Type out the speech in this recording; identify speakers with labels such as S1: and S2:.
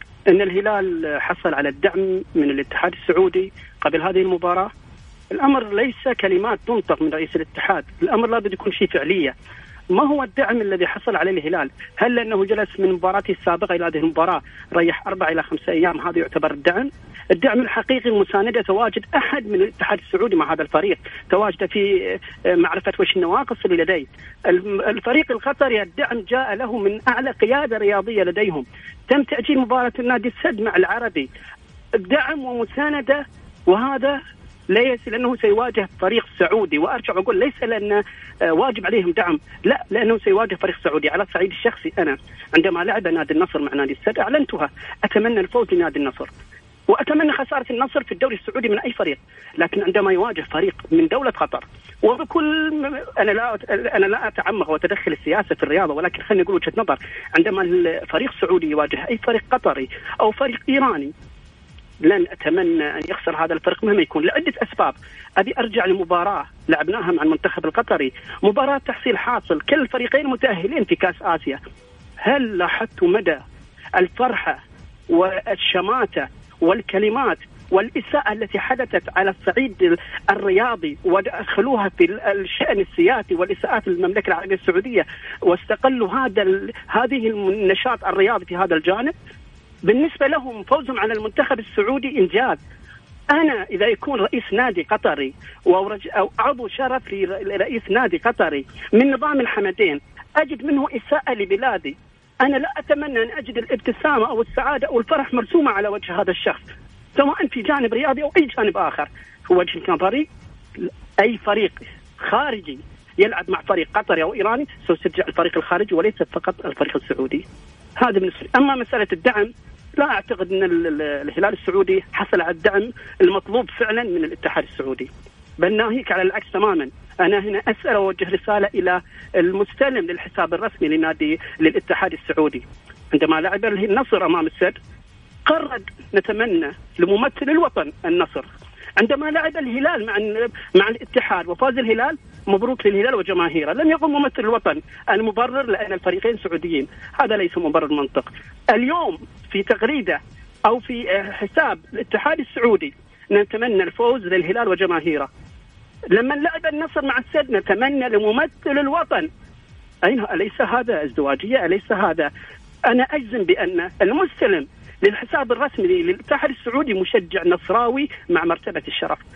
S1: إن الهلال حصل على الدعم من الاتحاد السعودي قبل هذه المباراة. الأمر ليس كلمات تنطق من رئيس الاتحاد. الأمر لابد يكون شيء فعلية. ما هو الدعم الذي حصل عليه الهلال؟ هل لأنه جلس من مباراته السابقة إلى هذه المباراة ريح أربع إلى خمسة أيام هذا يعتبر الدعم؟ الدعم الحقيقي المسانده تواجد أحد من الاتحاد السعودي مع هذا الفريق، تواجد في آه، معرفة وش النواقص اللي لديه. الفريق القطري الدعم جاء له من أعلى قيادة رياضية لديهم. تم تأجيل مباراة النادي السد مع العربي. دعم ومساندة وهذا ليس لأنه سيواجه فريق سعودي. وأرجع وأقول ليس لأن آه، واجب عليهم دعم. لا لأنه سيواجه فريق سعودي على الصعيد الشخصي. أنا عندما لعب نادي النصر مع نادي السد أعلنتها. أتمنى الفوز لنادي النصر. وأتمنى خسارة النصر في الدوري السعودي من أي فريق، لكن عندما يواجه فريق من دولة قطر وبكل أنا لا أنا لا أتعمق وأتدخل السياسة في الرياضة ولكن خليني أقول وجهة نظر، عندما الفريق السعودي يواجه أي فريق قطري أو فريق إيراني لن أتمنى أن يخسر هذا الفريق مهما يكون. لعدة أسباب. أبي أرجع لمباراة لعبناها مع المنتخب القطري. مباراة تحصيل حاصل. كل الفريقين متأهلين في كأس آسيا. هل لاحظت مدى الفرحة والشماتة والكلمات والإساءة التي حدثت على الصعيد الرياضي ودخلوها في الشأن السياسي والإساءات للمملكة العربية السعودية واستقلوا هذا هذه النشاط الرياضي في هذا الجانب؟ بالنسبة لهم فوزهم على المنتخب السعودي إنجاز. أنا إذا يكون رئيس نادي قطري أو عضو شرف لرئيس نادي قطري من نظام الحمدين أجد منه إساءة لبلادي. أنا لا أتمنى أن أجد الابتسامة أو السعادة أو الفرح مرسومة على وجه هذا الشخص سواء في جانب رياضي أو أي جانب آخر. في وجه نظري أي فريق خارجي يلعب مع فريق قطري أو إيراني سيشجع الفريق الخارجي وليس فقط الفريق السعودي. هذا بالنسبة أما مسألة الدعم لا أعتقد أن الهلال السعودي حصل على الدعم المطلوب فعلا من الاتحاد السعودي. بل ناهيك على العكس تماما. أنا هنا أسأل اوجه رسالة إلى المستلم للحساب الرسمي لنادي للاتحاد السعودي. عندما لعب النصر أمام السد قرر نتمنى لممثل الوطن النصر. عندما لعب الهلال مع مع الاتحاد وفاز الهلال مبروك للهلال وجماهيره. لم يقم ممثل الوطن المبرر لأن الفريقين سعوديين. هذا ليس مبرر منطق. اليوم في تغريدة أو في حساب الاتحاد السعودي نتمنى الفوز للهلال وجماهيره. لما لعب النصر مع السد نتمنى لممثل الوطن. أين أليس هذا ازدواجية؟ أليس هذا؟ أنا أجزم بأن المستلم للحساب الرسمي للاتحاد السعودي مشجع نصراوي مع مرتبة الشرف.